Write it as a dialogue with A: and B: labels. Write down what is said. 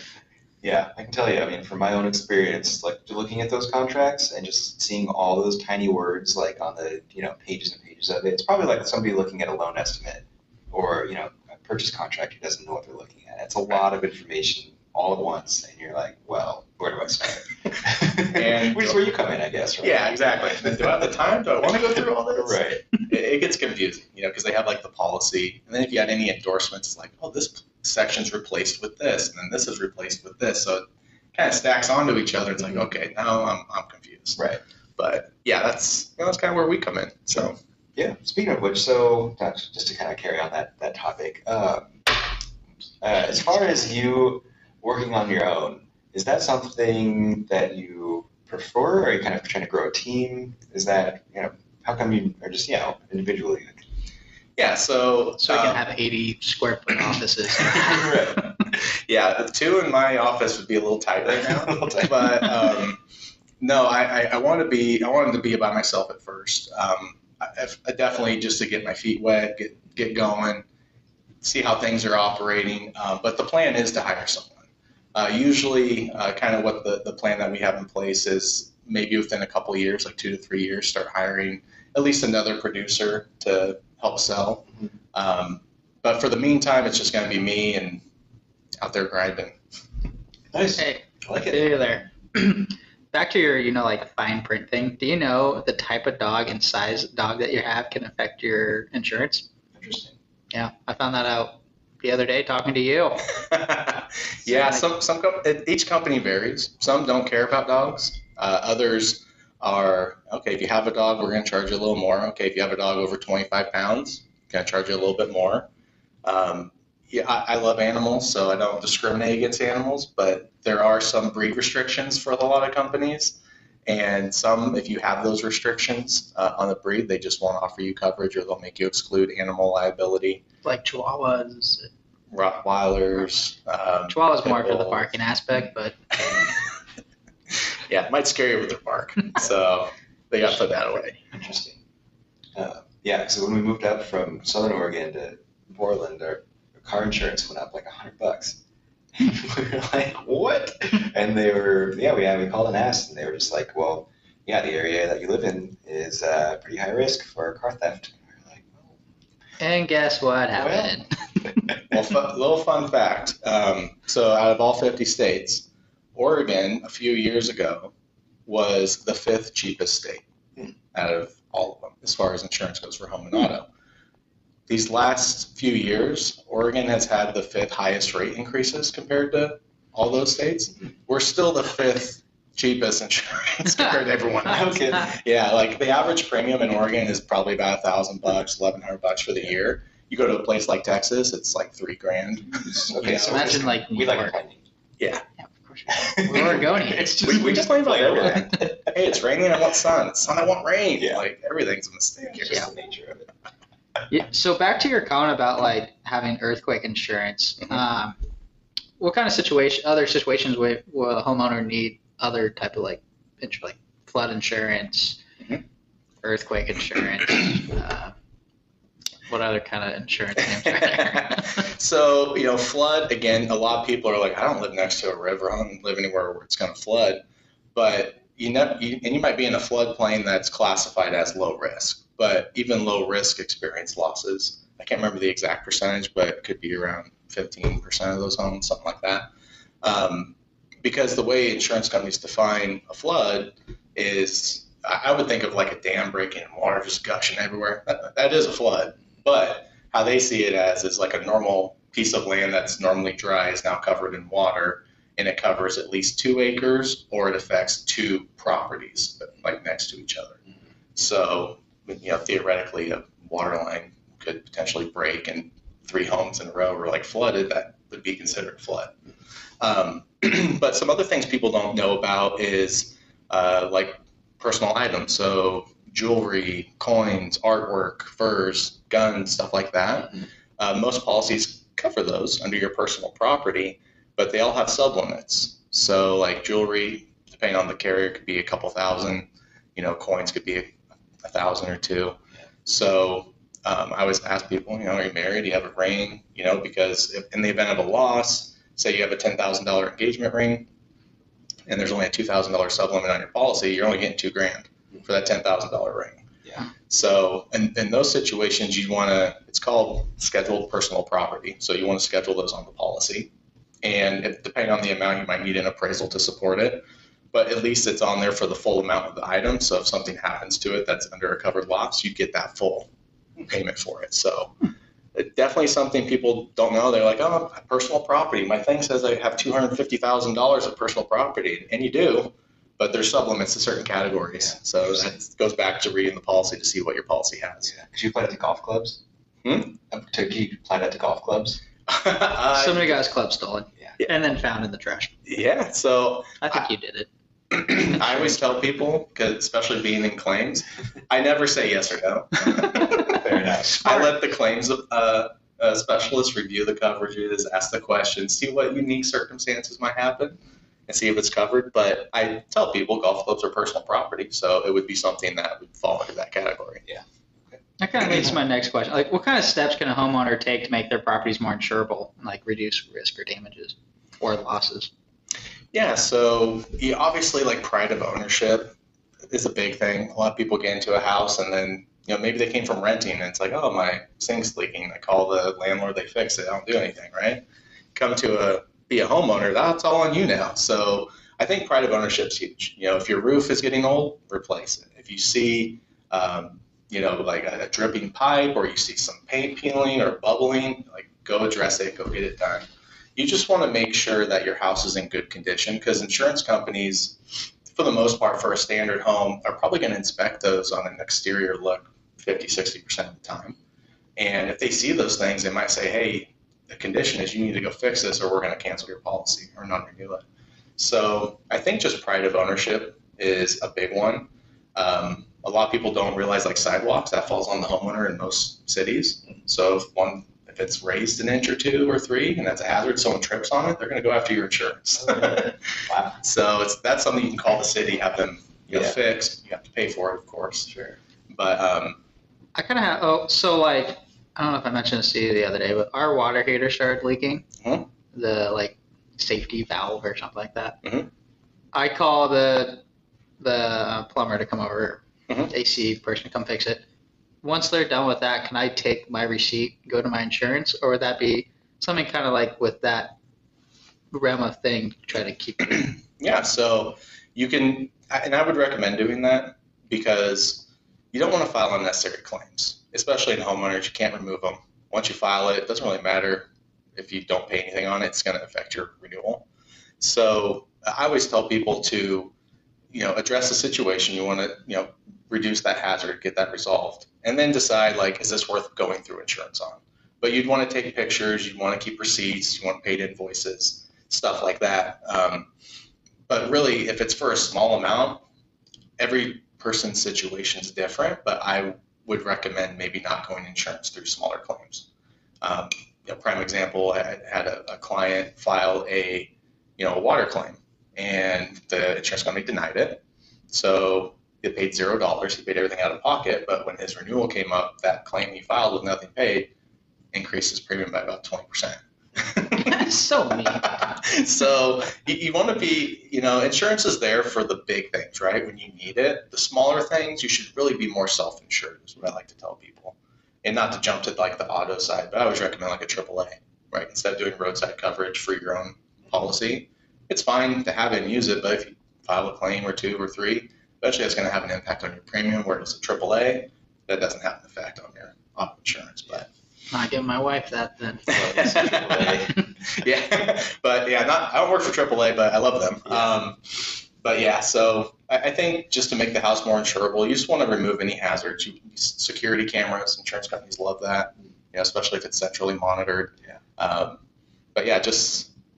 A: Yeah, I can tell you. I mean, from my own experience, like looking at those contracts and just seeing all those tiny words like on the you know pages and pages of it, it's probably like somebody looking at a loan estimate or you know a purchase contract who doesn't know what they're looking at. It's a lot of information all at once, and you're like, well, where do I start?
B: And-
A: which is where you come in, I guess. Right?
B: Yeah, exactly. Do I have the time? Do I want to go through all this?
A: Right.
B: It, it gets confusing, you know, because they have like the policy. And then if you had any endorsements, it's like, oh, this section's replaced with this, and then this is replaced with this. So it kind of stacks onto each other. It's like, mm-hmm. okay, now I'm, I'm confused.
A: Right.
B: But yeah, that's you know, that's kind of where we come in. So
A: Yeah. Speaking of which, so uh, just to kind of carry on that that topic, um, uh, as far as you working on your own, is that something that you prefer, or are you kind of trying to grow a team? Is that you know how come you are just you know individually?
B: yeah, so
C: So we can
B: um,
C: have 80 square foot offices.
A: Right.
B: yeah, the two in my office would be a little tight right now.
A: Tight.
B: but um, no, I, I, I want to be. I wanted to be by myself at first. Um, I, I definitely just to get my feet wet, get get going, see how things are operating. Uh, but the plan is to hire someone. Uh, usually, uh, kind of what the, the plan that we have in place is maybe within a couple years, like two to three years, start hiring at least another producer to help sell.
A: Mhm.
B: Um, but for the meantime, it's just going to be me and out there grinding.
A: Nice.
C: hey,
A: I like it.
C: hey there. Back to your, you know, like fine print thing. Do you know the type of dog and size dog that you have can affect your insurance?
A: Interesting.
C: Yeah, I found that out the other day talking to you.
B: yeah, some some each company varies. Some don't care about dogs. Uh, others are okay. If you have a dog, we're going to charge you a little more. Okay, if you have a dog over 25 pounds, going to charge you a little bit more. Um, yeah, I, I love animals, so I don't discriminate against animals, but there are some breed restrictions for a lot of companies. And some, if you have those restrictions uh, on the breed, they just won't offer you coverage or they'll make you exclude animal liability.
C: Like Chihuahuas.
B: Rottweilers. Um,
C: Chihuahuas more for the
B: Pitbulls.
C: barking aspect, but
B: yeah, it might scare you with their bark. So they got to put that away.
A: Interesting. Uh, yeah, so when we moved up from Southern Oregon to Portland, our car insurance went up like a hundred bucks. we were like, what? And they were, yeah, we had, we called and asked, and they were just like, well, yeah, the area that you live in is uh, pretty high risk for car theft. And we were like,
C: and guess what happened?
B: Well, fu- little fun fact. Um, so out of all 50 states, Oregon a few years ago was the fifth cheapest state
A: Hmm.
B: out of all of them as far as insurance goes for home and auto. These last few years, Oregon has had the fifth highest rate increases compared to all those states. We're still the fifth cheapest insurance compared to everyone else.
A: Okay.
B: Yeah, like the average premium in Oregon is probably about a thousand bucks, eleven hundred bucks for the year. You go to a place like Texas, it's like three grand.
A: okay,
B: Yeah,
A: so
C: imagine,
A: just-
C: like, New
A: we like
C: York.
A: our planning.
C: Yeah, of course. We're Oregonians.
B: We- we just complain about
A: everything.
B: Hey, it's raining. I want sun. It's sun. I want rain.
A: Yeah.
B: Like everything's a mistake here.
A: Just the nature of it.
C: Yeah, so back to your comment about like having earthquake insurance.
B: Mhm.
C: Um, what kind of situation, other situations where will a homeowner need other type of like, like flood insurance,
B: Mhm.
C: earthquake insurance? Uh, what other kind of insurance names are there?
B: so you know, flood again. A lot of people are like, I don't live next to a river. I don't live anywhere where it's going to flood. But you know, you, and you might be in a floodplain that's classified as low risk. But even low risk experience losses. I can't remember the exact percentage, but it could be around 15% of those homes, something like that. Um, because the way insurance companies define a flood is, I would think of like a dam breaking and water just gushing everywhere. That, that is a flood. But how they see it as is like a normal piece of land that's normally dry is now covered in water and it covers at least two acres or it affects two properties like next to each other. So, you know, theoretically, a water line could potentially break and three homes in a row were like flooded. That would be considered a flood. Um, but some other things people don't know about is uh, like personal items. So jewelry, coins, artwork, furs, guns, stuff like that.
A: Mhm.
B: Uh, most policies cover those under your personal property, but they all have sublimits. So like jewelry, depending on the carrier, could be a couple thousand. You know, coins could be a, a thousand or two. So um, I always ask people, you know, are you married? Do you have a ring? You know, because if, in the event of a loss, say you have a ten thousand dollar engagement ring, and there's only a two thousand dollar sublimit on your policy, you're only getting two grand for that ten thousand dollar ring.
A: Yeah.
B: So in, in those situations, you want to. It's called scheduled personal property. So you want to schedule those on the policy, and if, depending on the amount, you might need an appraisal to support it. But at least it's on there for the full amount of the item. So if something happens to it that's under a covered loss, you get that full payment for it. So definitely something people don't know. They're like, oh, personal property. My thing says I have two hundred fifty thousand dollars of personal property, and you do, but there's sublimits to certain categories.
A: Yeah.
B: So that goes back to reading the policy to see what your policy has.
A: Yeah. Could you apply that to golf clubs?
B: Hmm?
A: To, could you apply that to golf clubs?
B: Uh,
C: Somebody got his club stolen.
A: Yeah.
C: And then found in the trash.
B: yeah. So
C: I think you did it.
B: I always tell people, 'cause especially being in claims, I never say yes or no.
A: Fair enough.
B: I let the claims uh, uh, specialist review the coverages, ask the questions, see what unique circumstances might happen, and see if it's covered. But I tell people golf clubs are personal property, so it would be something that would fall into that category. Yeah.
C: That kind of leads to my next question. Like, what kind of steps can a homeowner take to make their properties more insurable and like reduce risk or damages or losses?
B: Yeah, so obviously like pride of ownership is a big thing. A lot of people get into a house and then you know maybe they came from renting and it's like oh my sink's leaking. I call the landlord, they fix it. I don't do anything, right? Come to a be a homeowner, that's all on you now. So I think pride of ownership is huge. You know, if your roof is getting old, replace it. If you see um, you know like a, a dripping pipe or you see some paint peeling or bubbling, like go address it, go get it done you just want to make sure that your house is in good condition because insurance companies, for the most part, for a standard home, are probably going to inspect those on an exterior look 50, 60% of the time. And if they see those things, they might say, hey, the condition is you need to go fix this or we're going to cancel your policy or not renew it. So I think just pride of ownership is a big one. Um, a lot of people don't realize like sidewalks, that falls on the homeowner in most cities. So if one if it's raised an inch or two or three and that's a hazard, someone trips on it, they're going to go after your insurance.
A: Wow.
B: so it's that's something you can call the city, have them you know,
A: Yeah.
B: fixed. You have to pay for it, of course.
A: Sure.
B: But um,
C: I kind of have, oh, so like, I don't know if I mentioned this to you the other day, but our water heater started leaking.
B: Mhm.
C: The like safety valve or something like that.
B: Mm-hmm.
C: I call the the plumber to come over,
B: mm-hmm.
C: AC person to come fix it. Once they're done with that, can I take my receipt, go to my insurance, or would that be something kind of like with that realm of thing, try to keep it?
B: yeah, so you can, and I would recommend doing that because you don't want to file unnecessary claims, especially in homeowners. You can't remove them. Once you file it, it doesn't really matter if you don't pay anything on it. It's going to affect your renewal. So I always tell people to, you know, address the situation. You want to, you know, reduce that hazard, get that resolved, and then decide like, is this worth going through insurance on? But you'd want to take pictures. You'd want to keep receipts. You want paid invoices, stuff like that. Um, but really, if it's for a small amount, every person's situation is different. But I would recommend maybe not going insurance through smaller claims. Um, prime example, I had a, a client file a, you know, a water claim, and the insurance company denied it. So he paid zero dollars. He paid everything out of pocket. But when his renewal came up, that claim he filed with nothing paid increased his premium by about twenty percent.
C: So mean.
B: so you, you want to be, you know, insurance is there for the big things, right? When you need it. The smaller things, you should really be more self-insured. Is what I like to tell people, and not to jump to like the auto side, but I always recommend like a AAA, right? Instead of doing roadside coverage for your own policy, it's fine to have it and use it, but if you file a claim or two or three, eventually that's going to have an impact on your premium. Whereas a AAA, that doesn't have an effect on your auto insurance, but.
C: I give my wife that then.
B: yeah, but yeah, not I don't work for AAA, but I love them. Um, but yeah, so I, I think just to make the house more insurable, you just want to remove any hazards. You, security cameras, insurance companies love that, you know, especially if it's centrally monitored.
A: Yeah.
B: Um, but yeah, just